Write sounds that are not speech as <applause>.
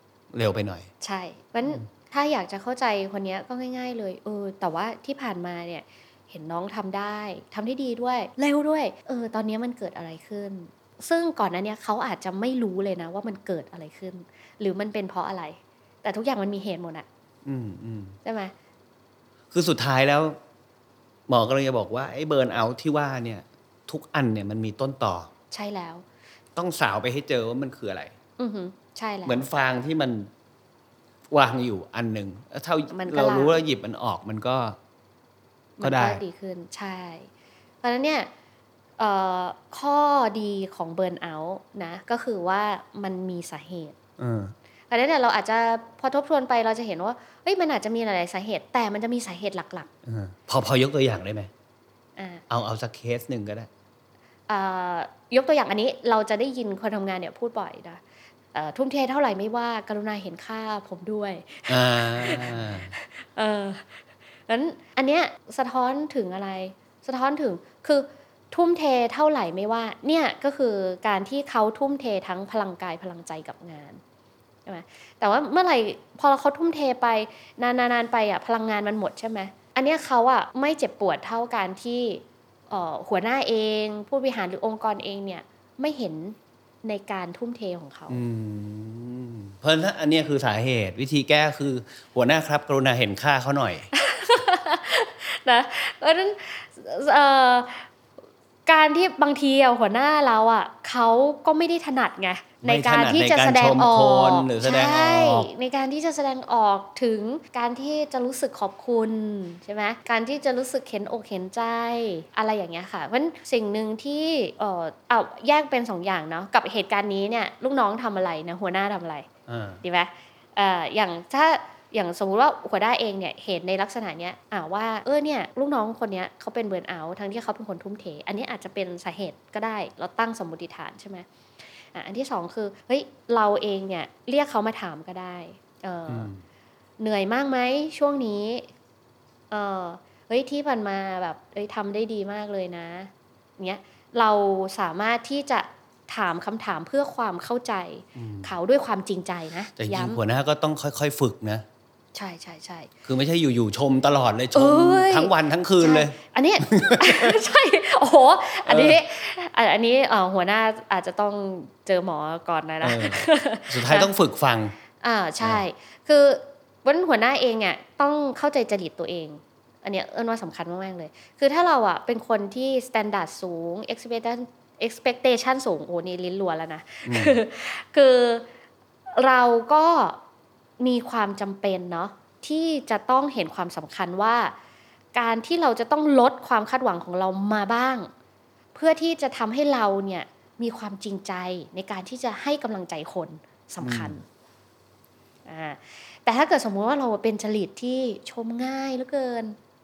เร็วไปหน่อย ใช่เพราะฉะนั้นถ้าอยากจะเข้าใจคนเนี้ยก็ง่าย ๆ เลย เออ แต่ว่าที่ผ่านมาเนี่ย เห็นน้องทำได้ทำได้ดีด้วย เร็วด้วย เออ ตอนเนี้ยมันเกิดอะไรขึ้น ซึ่งก่อนหนั้นเนี่ยเขาอาจจะไม่รู้เลยนะว่ามันเกิดอะไรขึ้น หรือมันเป็นเพราะอะไร แต่ทุกอย่างมันมีเหตุหมดอะ อืมอืม ใช่ไหม คือสุดท้ายแล้ว หมอกำลังจะบอกว่าไอ้เบิร์นเอาที่ว่าเนี่ย ทุกอันเนี่ยมันมีต้นต่อ ใช่แล้ว ต้องสาวไปให้เจอว่ามันคืออะไร อือหือใช่แล้ว เหมือนฟางที่มันวางอยู่อันหนึ่งถ้า มันก็ เรารู้ ลาม แล้วหยิบมันออกมันก็ มั ก็ น ได้ ก็ดีขึ้นใช่ เพราะฉะนั้นเนี่ยเอ่อข้อดีของเบิร์นเอาท์นะ ก็คือว่ามันมีสาเหตุ เออ อันนั้นเนี่ยเราอาจจะพอทบทวนไปเราจะเห็นว่าเอ้ยมันอาจจะมีหลายๆสาเหตุ แต่มันจะมีสาเหตุหลัก เออ พอพอยกตัวอย่างได้ไหม ๆ เอาเอาสักเคสหนึ่งก็ได้ เอ่อยกตัวอย่างอันนี้เราจะได้ยินคนทำงานเนี่ยพูดบ่อยนะเอ่อทุ่มเทเท่าไหร่ไม่ว่ากรุณาเห็นค่าผมด้วย อ่ <laughs> า เออนั้นอันเนี้ยสะท้อนถึงอะไร สะท้อนถึงคือทุ่มเทเท่าไหร่ไม่ว่า เนี่ยก็คือการที่เขาทุ่มเททั้งพลังกายพลังใจกับงานใช่ไหมแต่ว่าเมื่อไหร่พอเขาทุ่มเทไปนานๆๆไปอ่ะพลังงานมันหมดใช่ไหมอันเนี้ยเขาอ่ะไม่เจ็บปวดเท่าการที่เอ่อหัวหน้าเอง ผู้บริหารหรือองค์กรเองเนี่ยไม่เห็นในการทุ่มเทของเขา อืม เพราะฉะนั้นอันเนี้ยคือสาเหตุวิธีแก้คือหัวหน้าครับ กรุณาเห็นค่าเขาหน่อย นะเพราะฉะนั้นเอ่อการที่บางทีอะหัวหน้าเราอ่ะเขาก็ไม่ได้ถนัดไงใน ไม่ถ การ นัด ที่จะ ในการ แสดงออ ชมค ก นหรือแสดงออก ใช่ในการที่จะแสดงออกถึงการที่จะรู้สึกขอบคุณใช่ไหมการที่จะรู้สึกเห็นอกเห็นใจอะไรอย่างเงี้ยค่ะเพราะฉะนั้นสิ่งหนึ่งที่เอ่อเอาแยกเป็นสองอย่างเนาะกับเหตุการณ์นี้เนี่ยลูกน้องทำอะไรนะหัวหน้าทำอะไร <laughs> อ่า ดีไหมเอ่ออย่างถ้าอย่างสมมติว่าหัวหน้าเองเนี่ยเห็นในลักษณะเนี้ยอ่าว่าเออเนี่ยลูกน้องคนเนี้ยเขาเป็นเบิร์นเอาท์ทั้งที่เขาเป็นคนทุ่มเท อันนี้อาจจะเป็นสาเหตุก็ได้ เราตั้งสมมติฐานใช่ไหมอ่ะอันที่สองคือเฮ้ยเราเองเนี่ยเรียกเขามาถามก็ได้เอออ ม เหนื่อยมากไหมช่วงนี้เออเฮ้ยที่ผ่านมาแบบเอ้ยทำได้ดีมากเลยนะเนี้ยเราสามารถที่จะถามคำถามเพื่อความเข้าใจเขาด้วยความจริงใจนะ แต่จริง ย้ำ ๆหัวหน้าก็ต้องค่อยๆ ฝึกนะ ใช่ใช่ใช่ คือไม่ใช่อยู่ๆชมตลอดเลยชม เอ้ย ทั้งวันทั้งคืนเลย ใช่อันนี้ <laughs> ใช่ โอ้โห อันนี้อันอันนี้เอ่อหัวหน้าอาจจะต้องเจอหมอก่อนนะนะ เออ สุดท้ายต้องฝึกฟัง อ่าใช่ คือวันหัวหน้าเองเนี่ยต้องเข้าใจจริตตัวเอง อันเนี้ยเอิ้นว่าสำคัญมากๆเลย คือถ้าเราอ่ะเป็นคนที่ standard สูง expectation expectation สูง โอ้นี่ลิ้นลัวแล้วนะ คือ <laughs> คือเราก็มีความจำเป็นเนาะที่จะต้องเห็นความสำคัญว่า การที่เราจะต้องลดความคาดหวังของเรามาบ้าง เพื่อที่จะทำให้เราเนี่ยมีความจริงใจในการที่จะให้กำลังใจคนสำคัญ อ่าแต่ถ้าเกิดสมมุติว่าเราเป็นจริตที่ชมง่ายเหลือเกิน